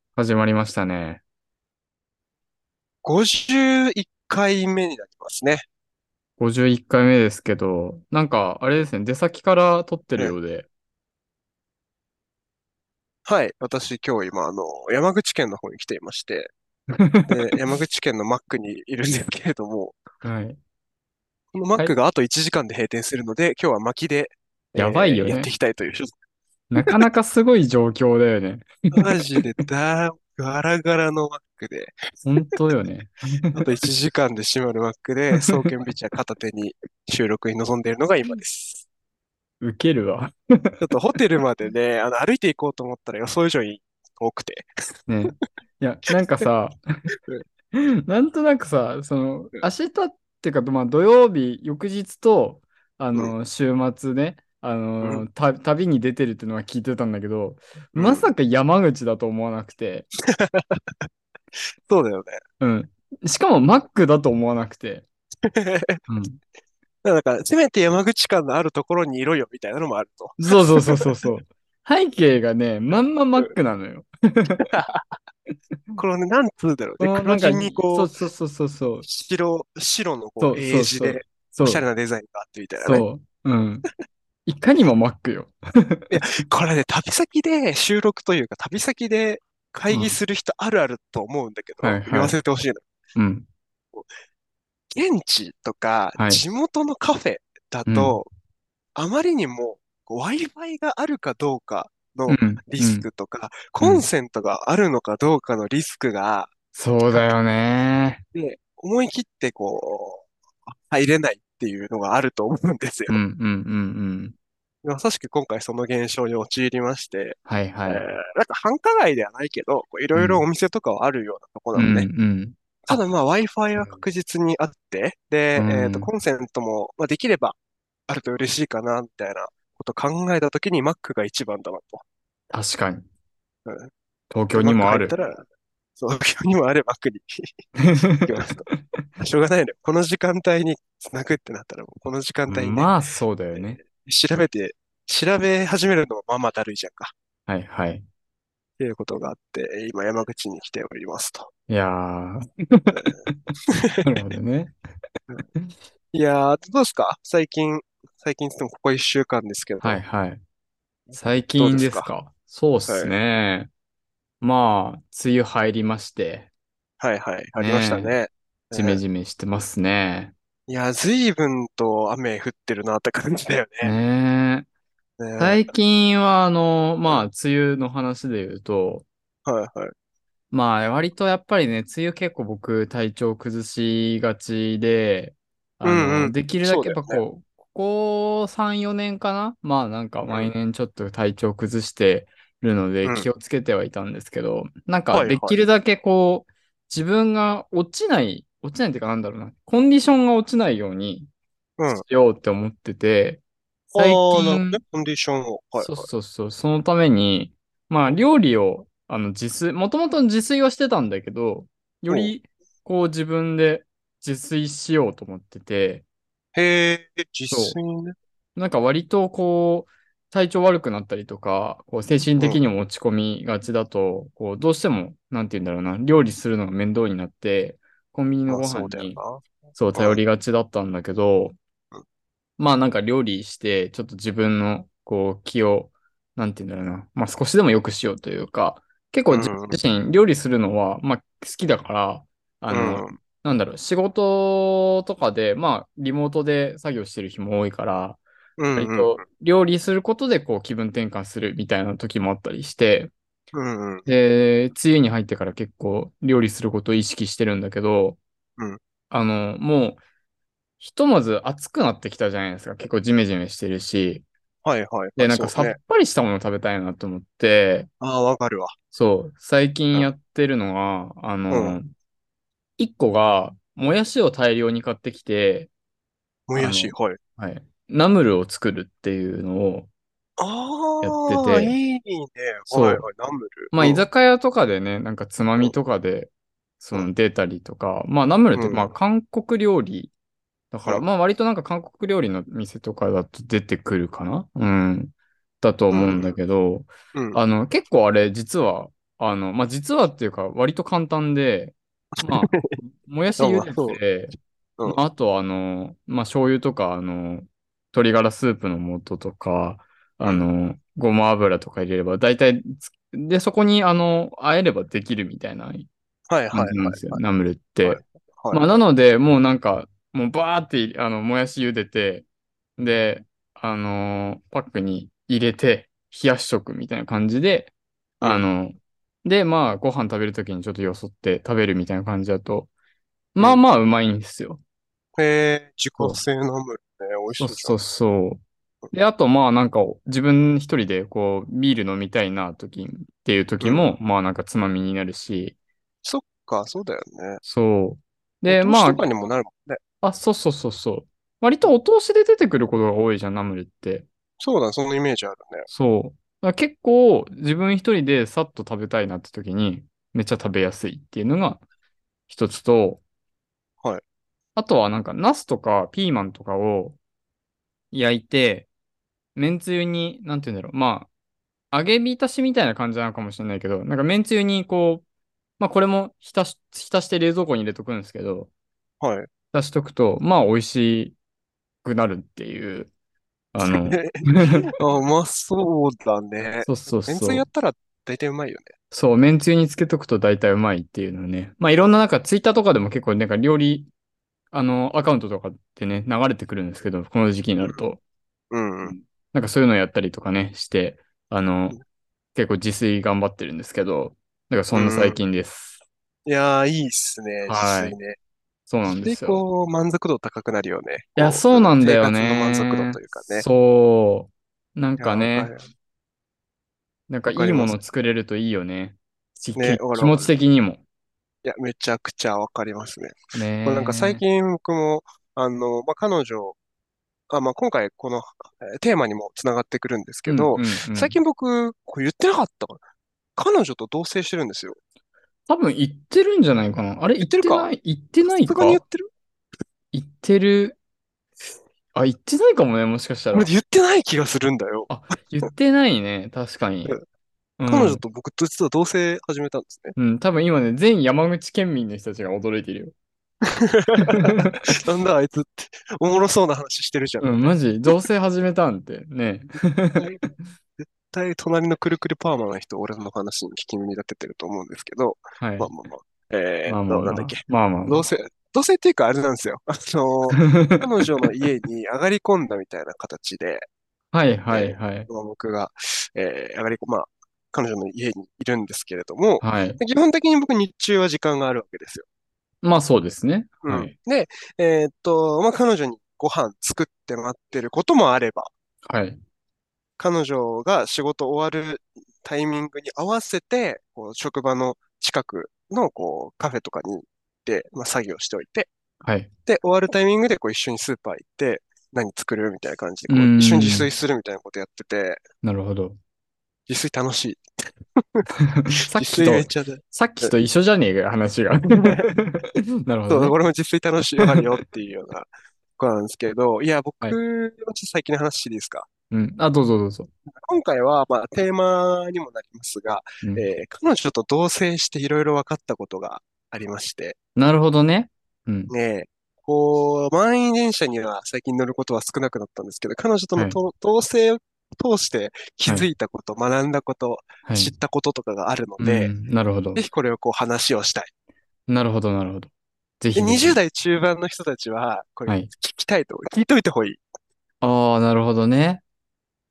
始まりましたね。 51回目になりますね。 51回目ですけど、なんか、あれですね、出先から撮ってるようで、はい。私、今日今、あの、山口県の方に来ていまして、 で、山口県のマックにいるんですけれども、はい。このマックがあと1時間で閉店するので、今日は巻きで、えーやばいよねやっていきたいという。なかなかすごい状況だよね。マジ でだ、ガラガラのマックで、本当よね。あと1時間で閉まるマックで、双剣ビーチャー片手に収録に臨んでいるのが今です。ウケるわ。ちょっとホテルまでね、あの、歩いて行こうと思ったら予想以上に多くて。ね。いや、なん かさ、なんとなくさ、その、明日っていうか、まあ、土曜日、翌日と、あの、週末ね、あうの、た旅に出てるっていうのは聞いてたんだけど、うんまさか山口だと思わなくて、そうだよね。うん。しかも、マックだと思わな くて、うん。だから、せめて山口感のあるところにいろよみたいなのもあると。そうそうそうそうそう。背景がね、まんまマックなのよ。このね、なんつうんだろうこね。の黒なんか、地にこう、そうそうそうそう白、白のそこうう、そう英そう字で、そおう。しそゃう。れなデザインがあってみたいなね。そう。うん。いかにもマックよ。これね、旅先で収録というか、旅先で会議する人あるあると思うんだけど、はいはい言わせてほしいの。うん。現地とかは、い地元のカフェだと、あまりにもこう Wi-Fi があるかどうかのうん。リスうんクとか、コンセントがあるのかどうかのリスクが、そうだよね。で、思い切ってこう、入れないっていうのがあると思うんですようん。うんうんうん。まさしく今回その現象に陥りまして、はいはえーい。なんか繁華街ではないけど、こういろいろお店とかはあるようなとこうなのんうで、ん。ただまあ Wi-Fi は確実にあって、で、うんえっと、コンセントも、まあ、できればあると嬉しいかな、みたいなこと考えたときに Mac が一番だなと。確かにうん。東京にもある Mac。入ったら、そう、 今日にもある Mac に。行きますと。しょうがないのよ。この時間帯に繋ぐってなったら、もうこの時間帯にね、 まあ、そうだよね。調べて、調べ始めるのもまあまあだるいじゃんか。はいはい。っていうことがあって、今山口に来ておりますと。い やー。なるほどね。いやー、どうですか最近、最近っつってもここ一週間ですけど。はいはい。最どう近ですですかかそうっすね。まあ、梅雨入りまして、はいはい。ありましたね。ジメジメしてますね。いやー、随分と雨降ってるなって感じだよね。ねねえ。はい最近は、あの、まあ、梅雨の話で言うと、はい。まあ、割とやっぱりね、梅雨結構僕、体調崩しがちで、あうんうんの、できるだけやっぱそうだこう、ここ3、4年かなまあ、なんか毎年ちょっと体調崩してるのうでん気をつけてはいたんですけど、なはんいかはいできるだけこう、自分が落ちない、落ちないっていうかなんだろうな、コンディションが落ちないようにうん。しようって思ってて、あー、な最るほど近ね。コンディションを。はいそうそうそう、そのために、まあ、料理を、あの、自炊、もともと自炊はしてたんだけど、より、こう、自分で自炊しようと思ってて、へー、実炊ね。なんか割と、こう、体調悪くなったりとか、こう、精神的にも落ち込みがちだと、こう、どうしても、なんて言うんだろうな、料理するのが面倒になって、コンビニのまあごそうだ飯よに、な。そう、頼りがちだったんだけどうん、まあなんか料理して、ちょっと自分のこう気を、なんて言うんだろうな、まあ少しでも良くしようというか、結構自うんうん分自身料理するのは、まあ好きだから、あの、うん。なんだろう、仕事とかで、まあリモートで作業してる日も多いから、うん割うんと料理することでこう気分転換するみたいな時もあったりして、うんうん。で、梅雨に入ってから結構料理することを意識してるんだけど、うんあの、もう、ひとまず暑くなってきたじゃないですか。結構ジメジメしてるし。はいはい。で、なんかそさうっね。ぱりしたもの食べたいなと思って、ああ、わかるわ。そう、最近やってるのは、あうの、一個が、もやしを大量に買ってきて、もやし、はい。はい、ナムルを作るっていうのを、ああ、やってていいね。そうはいはい、ナムル。まあ、うん居酒屋とかでね、なんかつまみとかで、その出たりとか、まあ、ナムルって、うんまあ、韓国料理だから、うんまあ、割となんか韓国料理の店とかだと出てくるかなうん。ったと思うんだけど、うん。あの、結構あれ、実は、あの、まあ、実はっていうか、割と簡単で、 まあ、もやし茹あまあそうでて、うんまああと、あの、まあ、醤油とか、あの、鶏ガラスープの素とか、あの、ごま油とか入れれば、大体つ、で、そこに、あの、和えればできるみたいなはいはい感はじいなはんいですよ、ナムルって。はいはいまあ、なので、もうなんか、もうバーって、あの、もやし茹でて、で、あのーパックに入れて、冷やしとくみたいな感じで、うんあの、で、まあ、ご飯食べるときにちょっとよそって食べるみたいな感じだと、まあまあ、うまいんですよ。えー、自己製ナムルね、美味しそうそうじそうそう。で、あと、まあ、なんか、自分一人で、こう、ビール飲みたいな、時っていう時も、まあ、なんか、つまみになるゃし、ん。そっか、そうだよね。そう。で、お通しまあと、かにもなるもんね。あ、そうそうそうそう。割とお通しで出てくることが多いじゃん、ナムルって。そうだ、そのイメージあるね。そう。だから結構自分一人でさっと食べたいなって時にめっちゃ食べやすいっていうのが一つと、はい。あとはなんかナスとかピーマンとかを焼いて、めんつゆに、なんて言うんだろう、まあ、揚げ浸しみたいな感じなのかもしれないけど、なんかめんつゆにこう、まあこれも浸し、浸して冷蔵庫に入れとくんですけど、はい。出しとくと、まあ、美味しくなるっていう。あ の、あ、うまそうだね。そうそうめんつそゆやうっ。たら大体うまいよね。そう、めんつゆにつけとくと大体うまいっていうのね。まあ、いろんななんか、ツイッターとかでも結構なんか料理、あの、アカウントとかってね、流れてくるんですけど、この時期になると。うんうん。なんかそういうのやったりとかね、して、あのうん、結構自炊頑張ってるんですけど、なんかそんな最近です。いやー、いいっすね、自はい炊ね。そうなんですで、よ。こう、満足度高くなるよね。いや、こそうなんだよ生活のね。満足度というかね。そう。なんかいやねわ、るなんかいわかいりもますの作れるといいよね。きねきわかる気持ち的にも。いや、めちゃくちゃわかりますね。ねこれなんか最え。近僕も、あの、まあ、彼女、あ、まあ、今回このえーテーマにもつながってくるんですけどうん、うんうん最近僕、これ言ってなかったかな。彼女と同棲してるんですよ。多分行ってるんじゃないかな。あれ行行っっててるかない行ってないさすがに言っかてる行ってる。あ、行ってないかもね、もしかしたら俺。言ってない気がするんだよ。あ、言ってないね。確かに。うん彼女と僕、実は同棲始めたんですね。 うん、多分今ね、全山口県民の人たちが驚いてるよ。なんだあいつって、おもろそうな話してるじゃん。うん、マジ、同棲始めたんって。ね。絶対隣のくるくるパーマの人、俺の話に聞き耳立ててると思うんですけど、はい。まあまあまあ、えまあーっまあと、まあなんだっけ、まあまあま同あ。棲、同棲っていうかあれなんですよ。あの、彼女の家に上がり込んだみたいな形で、 はいはいはい。まあ僕が、えー上がりこ、まあ、彼女の家にいるんですけれども、はい。基本的に僕日中は時間があるわけですよ。まあそうですね。うんはい。で、えーっと、まあ、彼女にご飯作って待ってることもあれば、はい。彼女が仕事終わるタイミングに合わせて、こう職場の近くのこうカフェとかに行って、まあ、作業しておいて、はい。で、終わるタイミングでこう一緒にスーパー行って、何作るみたいな感じで、こううん一緒に自炊するみたいなことやってて、なるほ ど。自炊楽しい。自さっき炊めっと、ちゃで。さっきと一緒じゃねえかよ、話が。なるほそう、どね、俺も自炊楽しいよあるよっていうような子なんですけど、いや、僕はのいちょっと最近の話していいですか。うん。あ、どうぞどうぞ。今回は、まあ、テーマにもなりますが、うんえー彼女と同棲していろいろ分かったことがありまして、なるほどね。うん。ねえ、こう、満員電車には最近乗ることは少なくなったんですけど、彼女とのと同棲を通して気づいたこと、学んだこと、はい。知ったこととかがあるのうで、ん、なるほどぜ。ひこれをこう話をしたい。なるほど、なるほど。ぜひで、ぜひ。 20代中盤の人たちは、これは聞い。きたいと、聞いといた方がいい。ああ、なるほどね。